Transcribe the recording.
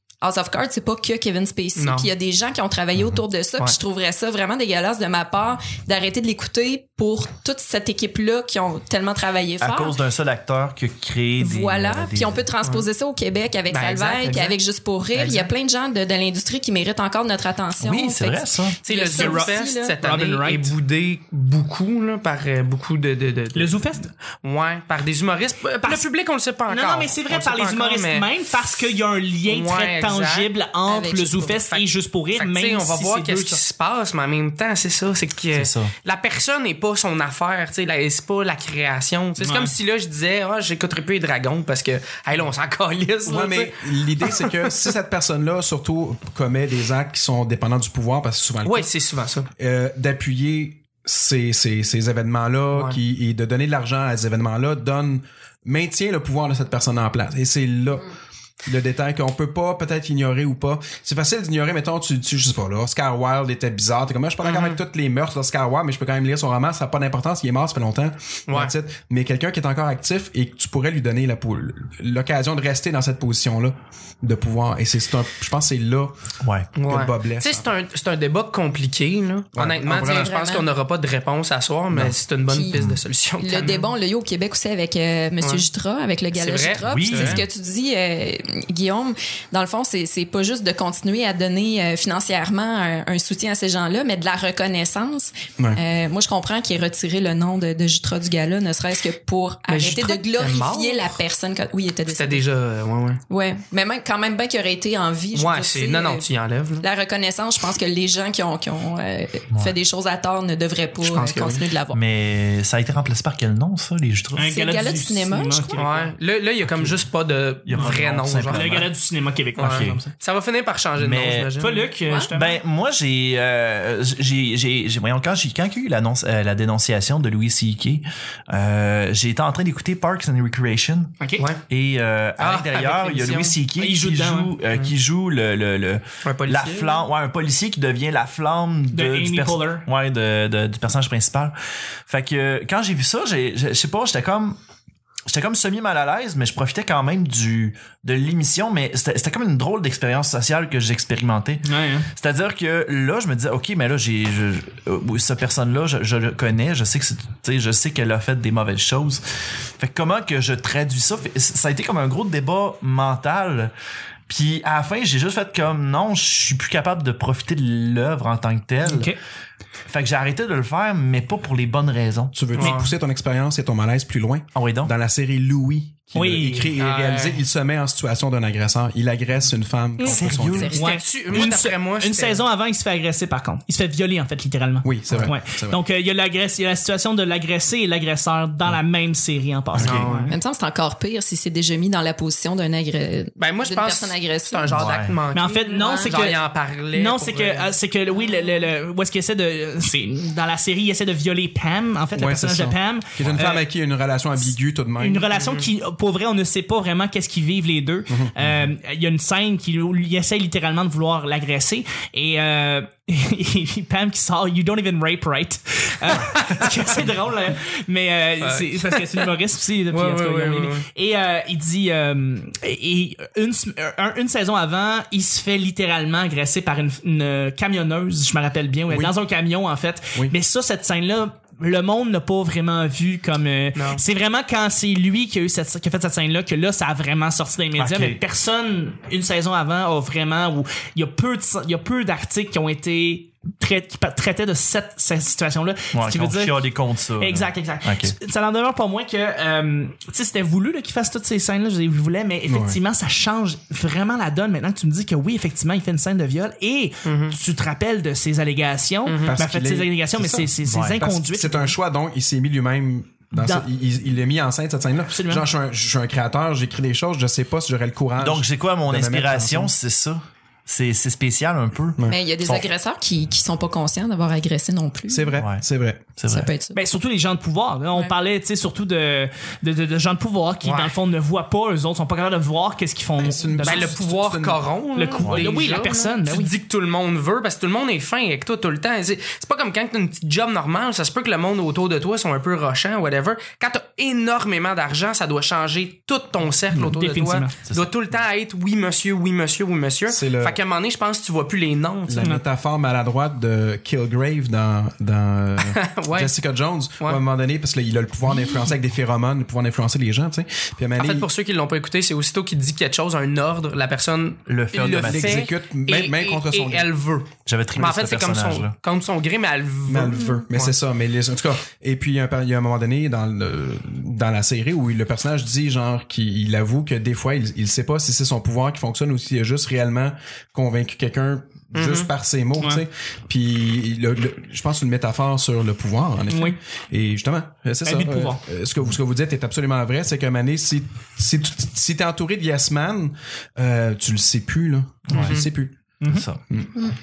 House of Cards, c'est pas que Kevin Spacey. Non. Puis il y a des gens qui ont Mm-hmm. travaillé autour de ça. Puis je trouverais ça vraiment dégueulasse de ma part d'arrêter de l'écouter pour toute cette équipe-là qui ont tellement travaillé À fort. cause d'un seul acteur qui a créé des. Voilà. euh, des- Puis on peut transposer ça au Québec avec Ben, exact, Salvaille, puis exact. avec Juste pour rire. Il y a Exact. plein de gens de, de l'industrie qui méritent encore notre attention. Oui, c'est Fait que vrai, ça. Tu sais, Le le Zoo Zoo aussi, là. Fest cette Robin année Wright. est boudé beaucoup là, par euh, beaucoup de, de, de- de- Le ZooFest? ouais, par des humoristes. Euh, Parce- Le public, on le sait pas encore. Non, non, mais c'est On vrai le par sait les pas encore, humoristes mais- même parce qu'il y a un lien Ouais, très exact. tangible entre Avec le Juste pour ZooFest Fait- et Juste pour rire, Fait que, tu même sais, on va si voir c'est qu'est-ce deux qui sortes. se passe, mais en même temps, c'est ça, c'est que C'est ça. la personne n'est pas son affaire, tu sais, la- c'est pas la création. tu sais. C'est Ouais. comme si là je disais, ah, j'écouterai plus les dragons parce que, hey, là, on s'en calisse. là, Ouais, tu sais. mais l'idée, c'est que si cette personne-là, surtout, commet des actes qui sont dépendants du pouvoir, parce que c'est souvent le Ouais, cas, c'est souvent ça. euh, d'appuyer ces, ces, ces événements-là Ouais. qui, et de donner de l'argent à ces événements-là, donne, maintient le pouvoir de cette personne en place. Et c'est là. Mm. Le détail qu'on peut pas peut-être ignorer ou pas. C'est facile d'ignorer, mettons, tu, tu, je sais pas, là, Oscar Wilde était bizarre. T'es comme, Ah, je suis pas d'accord avec Mm-hmm. toutes les mœurs d'Oscar Wilde, mais je peux quand même lire son roman, ça n'a pas d'importance, il est mort, ça fait longtemps. Ouais. That's it. Mais quelqu'un qui est encore actif et que tu pourrais lui donner la pou- l'occasion de rester dans cette position-là de pouvoir. Et c'est, c'est un, je pense que c'est là Ouais. que le bas blesse. Tu sais, c'est un, c'est un débat compliqué, là. Honnêtement, on tu sais, pourrait- je pense qu'on n'aura pas de réponse à soir, mais c'est une bonne Puis piste de solution. quand Le même. débat, on l'a eu au Québec aussi avec euh, Monsieur Ouais. Jutra, avec le gala C'est vrai. hein. Jutra. Oui, Puis c'est c'est ce que vrai. tu dis, euh, Guillaume. Dans le fond, c'est c'est pas juste de continuer à donner euh, financièrement un, un soutien à ces gens-là, mais de la reconnaissance. Ouais. Euh, moi, je comprends qu'il ait retiré le nom de, de Jutra du gala, ne serait-ce que pour Mais arrêter Jutra de glorifier était la mort. personne. que- Oui, il était C'était décédé. déjà. euh, ouais, ouais. Ouais, mais même quand même bien qu'il aurait été en vie. je veux Ouais, dire, c'est. Non, non, euh, tu y enlèves, là. la reconnaissance, je pense que les gens qui ont, qui ont euh, fait des choses à tort ne devraient pas Je pense euh, que continuer de l'avoir. Mais ça a été remplacé par quel nom, ça, les Jutras? Un C'est le gala du cinéma, je crois. québécois. Ouais. Là, là, il y a comme juste pas de Il y a pas de vrai nom, nom, genre. simplement. Le gala du cinéma québécois. Ouais. c'est comme ça. Ça va finir par changer de nom, Mais- j'imagine. Toi, Luc, euh, justement. Ben moi j'ai euh, j'ai j'ai j'ai- voyons quand j'ai quand il y a eu l'annonce euh, la dénonciation de Louis C.K. euh, j'ai été en train d'écouter Parks and Recreation OK. Ouais. et euh, à Ah, l'intérieur avec il y a Louis l'émission. C.K. Ah, il qui joue joue dedans, euh, qui joue le le, le Un policier. la flamme ouais un policier qui devient la flamme de, De du Amy perso- Poehler. ouais de, de- du personnage principal fait que euh, quand j'ai vu ça j'ai je je sais pas j'étais comme j'étais comme semi mal à l'aise mais je profitais quand même du de l'émission mais c'était c'était comme une drôle d'expérience sociale que j'expérimentais Ouais, hein. c'est-à-dire que là, je me disais, ok, mais là, j'ai, je- je- euh, cette personne-là, je, je le connais, je sais que c'est, tu sais, je sais qu'elle a fait des mauvaises choses. Fait que comment que je traduis ça Fait- Ça a été comme un gros débat mental. Puis à la fin, j'ai juste fait comme non, je suis plus capable de profiter de l'œuvre en tant que telle. OK. Fait que j'ai arrêté de le faire, mais pas pour les bonnes raisons. Tu veux-tu Ouais. pousser ton expérience et ton malaise plus loin? Ah oui donc. Dans la série Louis, qui Oui. l'a écrit et Ouais. réalisé, il se met en situation d'un agresseur. Il agresse une femme contre son Sérieux? gré. Sérieux? Ouais. C'était-tu- moi, une, d'après sa- moi, une c'était- saison avant, il se fait agresser par contre. Il se fait violer en fait, littéralement. Oui, c'est vrai. Ouais. C'est vrai. Donc euh, il y a l'agresse- il y a la situation de l'agressé et l'agresseur dans la même série en passant. Ah ouais. Ouais. Même temps, c'est encore pire si c'est déjà mis dans la position d'un agré... Ben, moi, je d'une pense personne que agressée. c'est un genre Ouais. d'acte manqué. hein? Mais en fait, non, Ouais. c'est Genre, que il en parlait. Non, pour, c'est que, euh, euh, c'est que oui, le, le, le- où est-ce qu'il essaie de. C'est, dans la série, il essaie de violer Pam, en fait, le Ouais, personnage c'est de ça. Pam. Qui est une Euh, femme à qui il y a une relation ambiguë tout de même. une relation qui, pour vrai, on ne sait pas vraiment qu'est-ce qu'ils vivent les deux. Euh, Il y a une scène qui où il essaie littéralement de vouloir l'agresser et, euh, et Pam qui sort You don't even rape right. Euh, ce qui est assez drôle, hein. mais euh, c'est parce que c'est une humoriste aussi. puis Ouais, en tout cas, ouais, ils ont ouais, aimé. ouais. Et euh, il dit euh, et une, sem- un- une saison avant, il se fait littéralement agresser par une, une camionneuse, je me rappelle bien, ouais, Oui. dans un camion en fait. Oui. Mais ça, cette scène-là, le monde n'a pas vraiment vu comme. euh, Non. c'est vraiment quand c'est lui qui a, eu cette, qui a fait cette scène-là que là, ça a vraiment sorti dans les médias. Ok. Mais personne, une saison avant, a vraiment. Où il y a peu de, il y a peu d'articles qui ont été trai- qui pa- traitaient de cette, cette situation-là. Ouais, ce qui qu'on veut dire chiale des comptes, ça. là. Exact, exact. Ok. Ça n'en demeure pas moins que, euh, tu sais, c'était voulu là, qu'il fasse toutes ces scènes-là, je les voulais, mais effectivement, ça change vraiment la donne maintenant que tu me dis que oui, effectivement, il fait une scène de viol et Mhm. tu te rappelles de ses allégations. Ben, Parce en fait, qu'il ses est- allégations, c'est mais ça. ses, ses, ses Ouais. Parce que inconduites. C'est un choix, donc il s'est mis lui-même. Dans Dans- ce- il, il a mis en scène cette scène-là. Absolument. Genre, je suis, un, je suis un créateur, j'écris des choses, je sais pas si j'aurais le courage. Donc, c'est quoi mon de me mettre inspiration? ensemble. C'est ça. C'est c'est spécial un peu. Mais il y a des Bon. agresseurs qui, qui sont pas conscients d'avoir agressé non plus. C'est vrai, Ouais. c'est vrai. C'est Ça vrai. peut être ça. Ben, surtout les gens de pouvoir. là. On Ouais. parlait, tu sais, surtout de, de, de- de gens de pouvoir qui, Ouais. dans le fond, ne voient pas, eux autres, sont pas capables de voir qu'est-ce qu'ils font. c'est une- de- Ben, le C'est- pouvoir c'est une- corrompt. Le là, cou- déjà, oui, la là. personne, ben Tu oui. dis que tout le monde veut parce que tout le monde est fin avec toi tout le temps. C'est c'est pas comme quand t'as une petite job normale, ça se peut que le monde autour de toi sont un peu rochants, whatever. Quand t'as énormément d'argent, ça doit changer tout ton cercle autour de toi. définitivement. C'est Ça doit tout le temps être oui monsieur, oui monsieur, oui monsieur. C'est le- Fait qu'à un moment donné, je pense que tu vois plus les noms. tu sais. La métaphore maladroite de Kilgrave dans, dans euh, Ouais. Jessica Jones, où Ouais. à un moment donné, parce qu'il a le pouvoir d'influencer avec des phéromones, le pouvoir d'influencer les gens, tu sais. Puis à un moment En fait, donné, pour ceux qui l'ont pas écouté, c'est aussitôt qu'il dit quelque chose, un ordre, la personne Le fait automatiquement. L'exécute, même- et- même contre et- son et gré. elle veut. J'avais trimé Mais en fait, ce c'est comme son, personnage-là. comme son gré, mais elle Mais veut. elle le veut. Mais Ouais. c'est ça. Mais les- en tout cas, et puis il y a un par- il y a un moment donné dans le dans la série où il- le personnage dit genre qu'il il avoue que des fois il, il sait pas si c'est son pouvoir qui fonctionne ou s'il a juste réellement convaincu quelqu'un Mm-hmm. juste par ses mots, tu sais. Puis le- le- je pense une métaphore sur le pouvoir en effet. Oui. Et justement, euh, c'est Un ça. but de pouvoir. euh, ce que vous ce que vous dites est absolument vrai, c'est que Mané si si tu si t'es entouré de yes man, euh, tu le sais plus là. Mm-hmm. Tu le sais plus. Mhm. C'est ça.